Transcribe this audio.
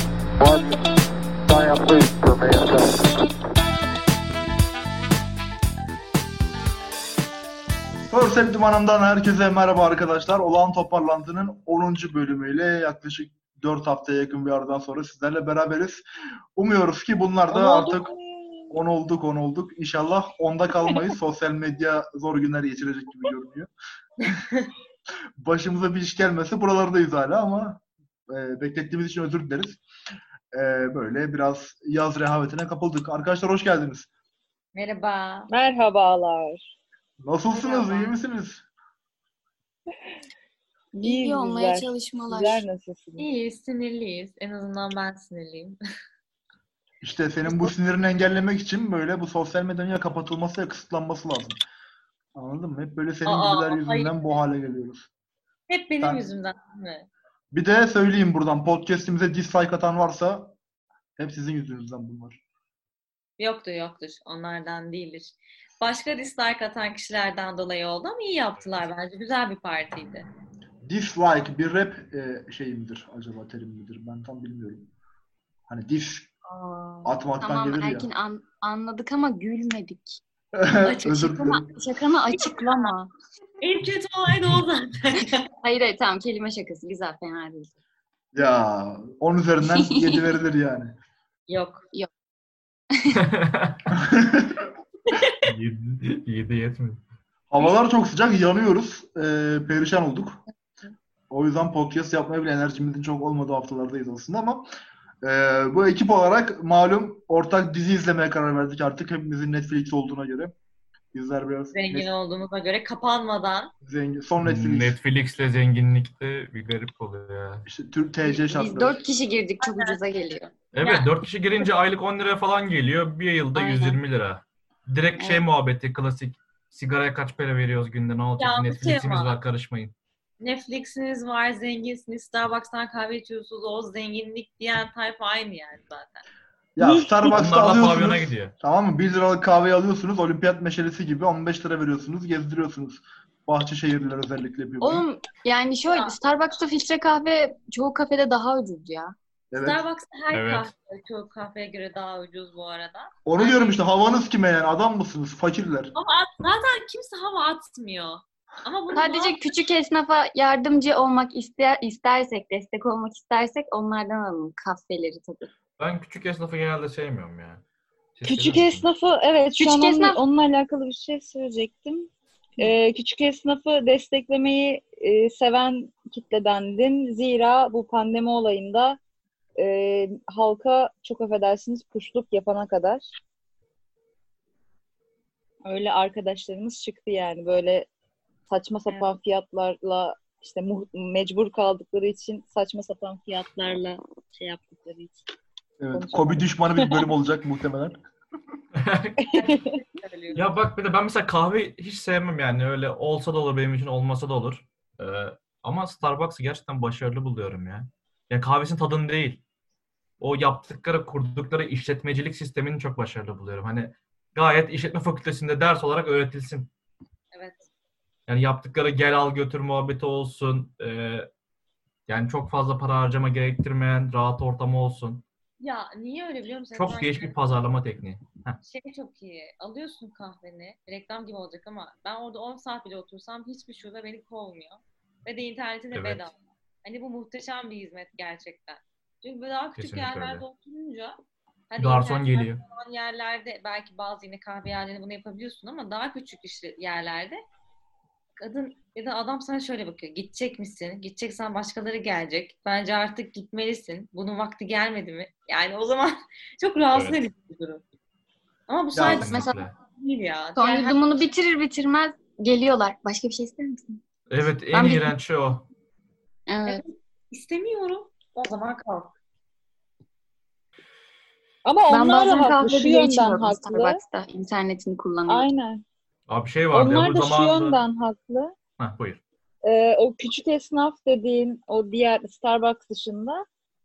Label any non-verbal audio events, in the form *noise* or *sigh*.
one giant leap for mankind. Persept Limanı'ndan herkese merhaba arkadaşlar. Olağan Toparlantı'nın 10. bölümüyle yaklaşık 4 haftaya yakın bir aradan sonra sizlerle beraberiz. Umuyoruz ki bunlar da artık 10 olduk 10 olduk. İnşallah 10'da kalmayız. Sosyal medya zor günler geçirecek gibi görünüyor. Başımıza bir iş gelmesi buralardayız hala ama e, beklettiğimiz için özür dileriz. E, böyle biraz yaz rehavetine kapıldık. Arkadaşlar hoş geldiniz. Merhaba. Merhabalar. Nasılsınız? Merhaba. İyi misiniz? İyi İyi olmaya bizler. çalışmalar. Bizler nasılsınız? İyiyiz, sinirliyiz. En azından ben sinirliyim. *laughs* İşte senin bu sinirini engellemek için böyle bu sosyal medyanın ya kapatılması ya kısıtlanması lazım. Anladın mı? Hep böyle senin Aa, gibiler yüzünden hayır. bu hale geliyoruz. Hep benim Ben- yüzümden değil mi? Bir de söyleyeyim buradan podcast'imize dislike atan varsa hep sizin yüzünüzden bunlar. Yoktur yoktur. Onlardan değildir. Başka dislike atan kişilerden dolayı oldu ama iyi yaptılar bence. Güzel bir partiydi. Dislike bir rap e, şey midir acaba terim midir? Ben tam bilmiyorum. Hani dis atmaktan Tamam gelir Erkin an- anladık ama gülmedik. ya. *laughs* açık Özür Şakama, dilerim. şakanı açıklama. En kötü olay da o zaten. Hayır hayır tamam kelime şakası güzel fena değil. Ya 10 üzerinden 7 verilir yani. *laughs* Yok. 7 7 yetmedi. Havalar çok sıcak, yanıyoruz. Ee, perişan olduk. O yüzden podcast yapmaya bile enerjimizin çok olmadığı haftalardayız aslında ama e, bu ekip olarak malum ortak dizi izlemeye karar verdik artık hepimizin Netflix olduğuna göre. Bizler biraz Zengin net- olduğumuza göre kapanmadan zengin- son Netflix. Netflix'le zenginlikte bir garip oluyor ya. İşte Türk TC Biz, biz şartları. dört kişi girdik çok ucuza geliyor. Evet 4 kişi girince aylık 10 lira falan geliyor. Bir yılda Aynen. 120 lira. Direkt şey Evet. muhabbeti klasik. Sigaraya kaç para veriyoruz günde ne olacak? Ya bu Netflix'imiz tema. var karışmayın. Netflix'iniz var, zenginsiniz, Starbucks'tan kahve içiyorsunuz, o zenginlik diyen tayfa aynı yani zaten. Ya Starbucks'ta Onlar da pavyona alıyorsunuz. gidiyor. Tamam mı? 1 liralık kahveyi alıyorsunuz. Olimpiyat meşalesi gibi 15 lira veriyorsunuz. Gezdiriyorsunuz. Bahçeşehirliler özellikle bir. Oğlum yani şöyle Ya. Starbucks'ta filtre kahve çoğu kafede daha ucuz ya. Evet. Starbucks'ta her Evet. kahve, çoğu kahveye göre daha ucuz bu arada. Onu diyorum işte havanız kime yani adam mısınız? Fakirler. Ama at- zaten kimse hava atmıyor. Ama bunu Sadece küçük esnafa yardımcı olmak ister, istersek, destek olmak istersek onlardan alalım kahveleri tabii. Ben küçük esnafı genelde sevmiyorum ya. Siz Küçük seviyor musunuz? esnafı evet şu Küçük an onun- esnaf- onunla alakalı bir şey söyleyecektim. Ee, küçük esnafı desteklemeyi e, seven kitledendin. Zira bu pandemi olayında e, halka çok affedersiniz kuşluk yapana kadar öyle arkadaşlarımız çıktı yani böyle saçma sapan fiyatlarla işte muh- mecbur kaldıkları için saçma sapan fiyatlarla şey yaptıkları için. Evet. Konuşalım. Kobi düşmanı bir bölüm olacak muhtemelen. *laughs* söylüyorum. Ya bak bir de ben mesela kahve hiç sevmem yani öyle olsa da olur benim için olmasa da olur. Ee, ama Starbucks'ı gerçekten başarılı buluyorum ya. Yani kahvesinin tadını değil. O yaptıkları, kurdukları işletmecilik sistemini çok başarılı buluyorum. Hani gayet işletme fakültesinde ders olarak öğretilsin. Evet. Yani yaptıkları gel al götür muhabbeti olsun. Ee, yani çok fazla para harcama gerektirmeyen rahat ortamı olsun. Ya niye öyle biliyor musun? Çok geç bir pazarlama tekniği. Şey çok iyi. Alıyorsun kahveni. Reklam gibi olacak ama ben orada 10 saat bile otursam hiçbir şube beni kovmuyor. Ve de interneti de Evet. bedava. Hani bu muhteşem bir hizmet gerçekten. Çünkü böyle daha küçük Kesinlikle yerlerde öyle. oturunca hani Garson internet geliyor. olan yerlerde belki bazı yine kahve yerlerinde bunu yapabiliyorsun ama daha küçük işle- yerlerde kadın ya da adam sana şöyle bakıyor. Gidecek misin? Gideceksen başkaları gelecek. Bence artık gitmelisin. Bunun vakti gelmedi mi? Yani o zaman *laughs* çok rahatsız Evet. edici bir durum. Ama bu sadece mesela- Kesinlikle. değil ya. Son Diğer her- yudumunu bitirir bitirmez geliyorlar. Başka bir şey ister misin? Evet en Ben bir- iğrenç şey o. Evet. istemiyorum. O zaman kalk. Ama Ben onlar bazen da haklı. kahve Şu bile yönden içmiyorum haklı. Starbucks'ta. İnternetini kullanıyorum. Aynen. Abi şey vardı ya Onlar bu da şu zamanında- yönden haklı. Heh, buyur. Ee, o küçük esnaf dediğin o diğer Starbucks dışında